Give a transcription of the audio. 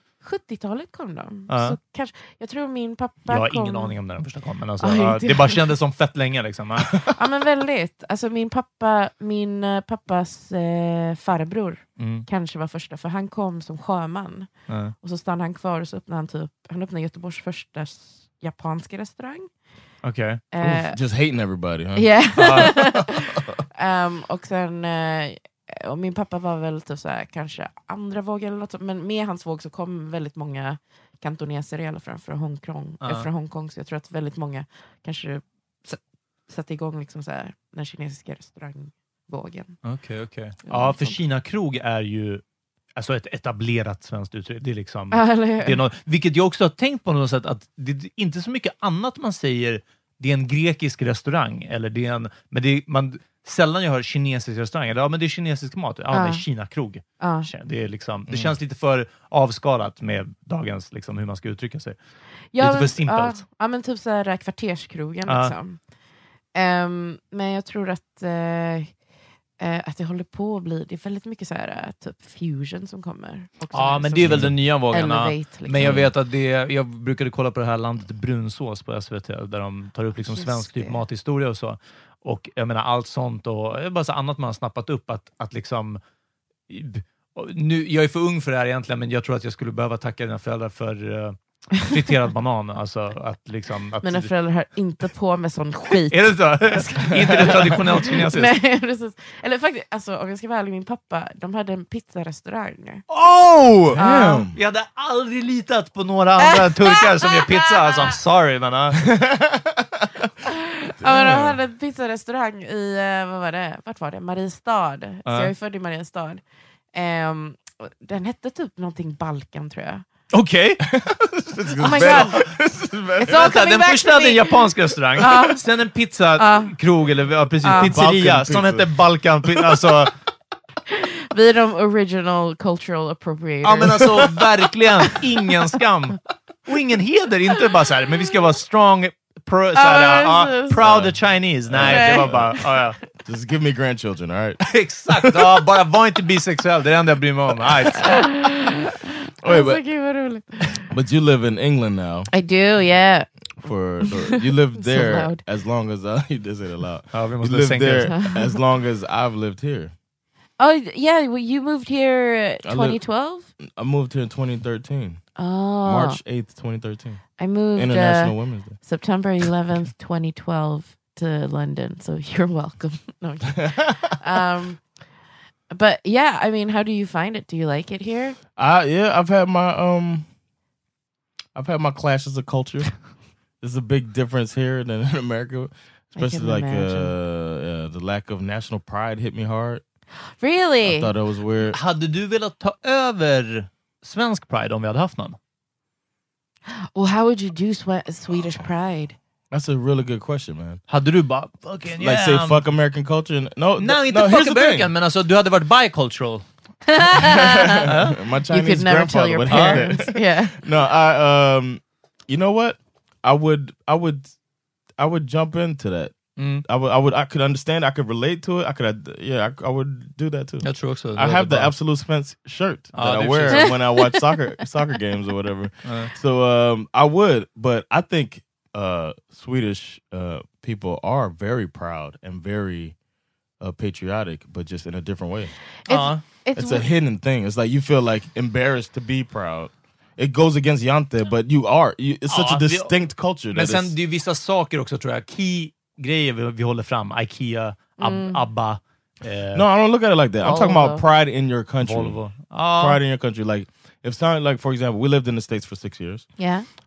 70-talet kom de. Ja. Så kanske, jag tror min pappa Jag har kom... ingen aning om när den första kom, men alltså, Aj, ja, det- det bara kändes som fett länge. Liksom. Ja. Ja men väldigt. Alltså min pappa, min eh, pappas eh, farbror Mm. kanske var första, för han kom som sjöman. Ja. Och så stannade han kvar och så öppnade han typ, han öppnade Göteborgs första s- japanska restaurang. Okej. Eh, Just hating everybody, huh? yeah. Ehm, och sen, eh, och min pappa var väl typ så här, kanske andra våg eller något, sånt, men med hans våg så kom väldigt många kantoneser i alla fall från Hongkong, Ja. eh, från Hongkong, så jag tror att väldigt många kanske s- satte igång liksom så här, den kinesiska restaurangvågen. Okej, okej. Oh, Ja, för Kina-krog är ju alltså ett etablerat svenskt uttryck. Det är liksom... Ja, eller hur? Det är något, vilket jag också har tänkt på något sätt, att det är inte så mycket annat man säger, det är en grekisk restaurang, eller det är en, men det är, man, sällan jag hör kinesisk restaurang, eller ja, men det är kinesisk mat, ja, det är Ja. Kina-krog. Ja. Det, är liksom, det känns lite för avskalat med dagens, liksom, hur man ska uttrycka sig. Ja, Lite för men- simpelt. Ja, ja men typ så här kvarterskrogen Ja. liksom. Ehm, men jag tror att, eh, eh, att det håller på att bli, det är väldigt mycket så här eh, typ fusion som kommer. också Ja, nu, men som det är väl den nya vågen. ja. elevate, liksom. Men jag vet att det, jag brukade kolla på det här Landet Brunsås på SVT, där de tar upp liksom Just svensk typ det. mathistoria och så. Och jag menar allt sånt och det är bara så annat man har snappat upp att, att liksom... och Nu, jag är för ung för det här egentligen, men jag tror att jag skulle behöva tacka dina föräldrar för eh, friterad banan. Alltså, att liksom, att, Mina föräldrar hör inte på med sån skit. är det så? Inte det traditionellt kinesiskt? Nej, precis. Eller faktiskt, alltså, om jag ska vara ärlig, min pappa, de hade en pizzarestaurang. Oh! Damn. Jag hade aldrig litat på några andra turkar som gör pizza. Alltså, I'm sorry, men... ah. Ja, men de hade en pizzarestaurang i, eh, vad var det? Vart var det? Mariestad. Så jag är född i Mariestad. Ehm, och den hette typ någonting Balkan tror jag. Okej! Oh my god! It's all Vänta, coming den back första to hade en me. japansk restaurang, Ja. sen en Ja. pizzakrog, eller ja, precis, Ja. pizzeria, Balkan som pizza. hette Balkan pi- alltså, Vi är de original cultural appropriators. Ja men alltså verkligen ingen skam. Och ingen heder, inte bara så här, men vi ska vara strong, pro, så här, Ja, ja, precis. proud Chinese. Nej, det Nej. var bara... Ja, ja. Just give me grandchildren, all right? Exakt! Ja, bara var inte bisexuell, det är det enda jag bryr mig om. Right. Wait, alltså, but, gud vad roligt. but you live in England now. I do, yeah. For for- you lived there loud. as long as I, you did say it loud. Ja, vi You måste lived sänka there det. as long as I've lived here. Oh yeah, well, you moved here uh, I live- 2012? I moved here in 2013, Oh, March 8th, 2013. I moved International uh, Women's Day. September 11th, 2012 to London. So you're welcome. no, I'm kidding. um, but yeah, I mean, how do you find it? Do you like it here? I yeah, I've had my um, I've had my clashes of culture. There's a big difference here than in America, can especially like uh, imagine. uh, the lack of national pride hit me hard. I Really? thought that was weird. Hade du velat ta över svensk pride om vi hade haft någon? Well, how would you do swe- Swedish Pride? That's a really good question, man. Hade du bara fucking Like yeah, um, say I'm- fuck American culture and no, Nej, inte th- no, here's fuck the American, men alltså du hade varit bicultural. thing. My You Chinese could never tell grandfather your would hate that. parents. yeah. No, I um, you know what? I would, I would, I would jump into that. Mm. I would, I would, I could understand. I could relate to it. I could, yeah, I, I would do that too. Jag tror också I have the absolute Spence shirt Ah, that I they've wear changed. when I watch soccer soccer games or whatever. Uh. So um, I would, but I think uh, Swedish uh, people are very proud and very uh, patriotic, but just in a different way. Ja. It's, It's a hidden thing. It's like you feel like embarrassed to be proud. It goes against Yante, but you are. You, it's such Ah, a the- distinct culture. Men That sen is- det är ju vissa saker också tror jag. Key-grejer vi, vi håller fram. Ikea, Ab ABBA, eh, no, I don't look at it like that. I'm talking about Mm. Volvo. pride in your country. Volvo. Ah. Ja. Pride in your country. Like if sound like for example, we lived in the states for six years. yeah.